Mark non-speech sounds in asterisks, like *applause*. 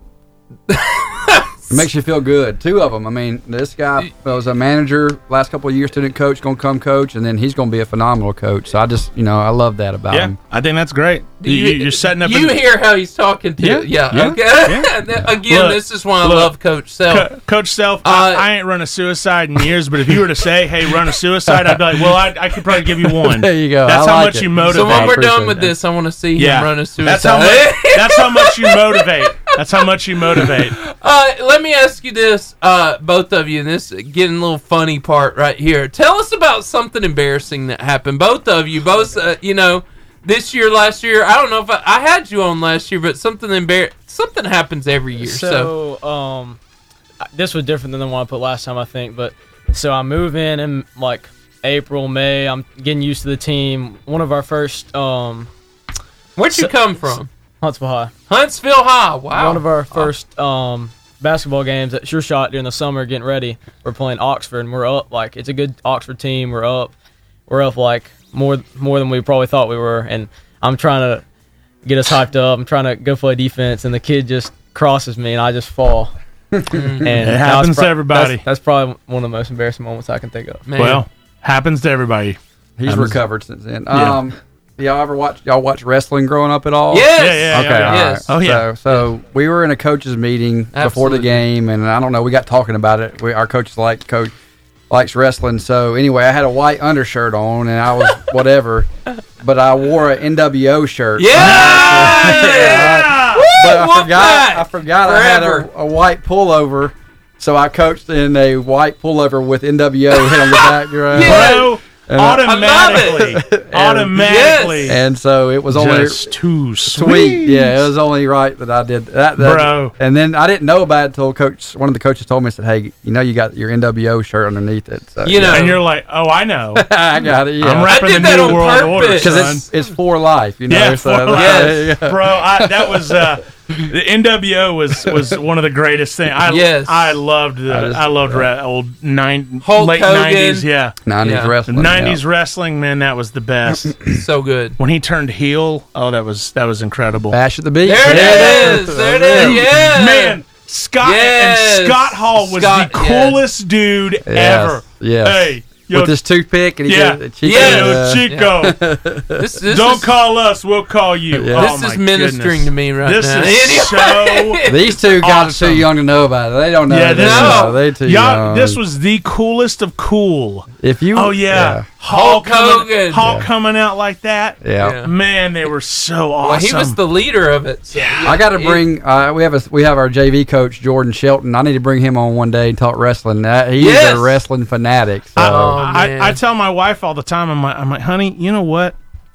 It makes you feel good. Two of them. I mean, this guy was a manager last couple of years, student coach, going to come coach, and then he's going to be a phenomenal coach. So I just, you know, I love that about Yeah, him. Um, I think that's great. You, you, are setting up. You in- hear how he's talking to? Yeah, Yeah, yeah. yeah, okay. yeah. *laughs* And then, Again, Look, this is why I look. love Coach Self. Co- Coach Self, I, Uh, I ain't run a suicide in years, but if you were to say, "Hey, run a suicide," I'd be like, "Well, I, I could *laughs* probably give you one." There you go. That's I how like much it. you so motivate. when we're done appreciate with that. this, I want to see yeah, him run a suicide. that's *laughs* how much. that's how much you motivate. That's how much you motivate. Uh, let me ask you this, uh, both of you, and this getting a little funny part right here. Tell us about something embarrassing that happened. Both of you, both, uh, you know, this year, last year. I don't know if I, I had you on last year, but something embar- something happens every year. So, So, um, I- this was different than the one I put last time, I think. But so I move in in like April, May. I'm getting used to the team. One of our first um, where'd you come from? Huntsville High. Huntsville High. Wow. One of our first um, basketball games at Sure Shot during the summer, getting ready. We're playing Oxford, and we're up like it's a good Oxford team. We're up, we're up like more more than we probably thought we were. And I'm trying to get us hyped up. I'm trying to go play defense, and the kid just crosses me, and I just *laughs* fall. and it happens to everybody. That's, that's probably one of the most embarrassing moments I can think of. Man. Well, happens to everybody. He's I'm- recovered since then. Yeah. Um, y'all ever watch y'all watch wrestling growing up at all? yes. Yeah, yeah, Okay. yeah. all right. Yes. Oh, yeah. So, so we were in a coaches meeting before the Absolutely. game, and I don't know. We got talking about it. We, our coaches like coach likes wrestling. So anyway, I had a white undershirt on, and I was *laughs* whatever, but I wore an NWO shirt. Yeah. Yeah. But I Whoop forgot. that. I forgot I Forever. had a, a white pullover. So I coached in a white pullover with *laughs* NWO hit on the back, right? Yeah. Pro automatically, *laughs* automatically, And so it was only just too sweet. sweet. Yeah, it was only right that I did that, that- Bro. And then I didn't know about it until coach. One of the coaches told me, said, "Hey, you know, you got your NWO shirt underneath it." So, You know. And you're like, "Oh, I *laughs* know." I got it. I'm Yeah, repping did the that new on world order, purpose. 'Cause because son. it's it's for life. You know, yeah, so for that- life. yeah. bro. I, that was uh, the NWO was was one of the greatest things. I Yes. I loved the I, I just- loved re- old nine Hulk late Hogan. nineties. Yeah, 90s Yeah. wrestling. nineties yeah. wrestling. Man, that was the best. so good. when he turned heel, oh, that was that was incredible. Bash at the beach. There Yeah. it is. There it is. Yeah. Man, Scott Yes. and Scott Hall was Scott, the yes. coolest dude ever. yes. Hey, yo, With this toothpick and he yeah, did it, cheek- Yeah. yo, uh, Chico. *laughs* This, this Don't is, call us, we'll call you. Yeah. Oh, This is my ministering goodness. to me right this now. *laughs* is so These two guys are Awesome. too young to know about it. They don't know. Yeah, this this No. is, they too y'all, young. this was the coolest of cool. If you. Oh yeah, Hulk coming- Hogan. Hulk coming out like that. Yeah. Yeah. man, they were so awesome. Well, he was the leader of it. so- I got to bring. Uh, we have a we have our JV coach Jordan Shelton. I need to bring him on one day and talk wrestling. Uh, he's Yes. a wrestling fanatic. So. Uh-oh. man. I, I tell my wife all the time. I'm like, I'm like, honey, you know what?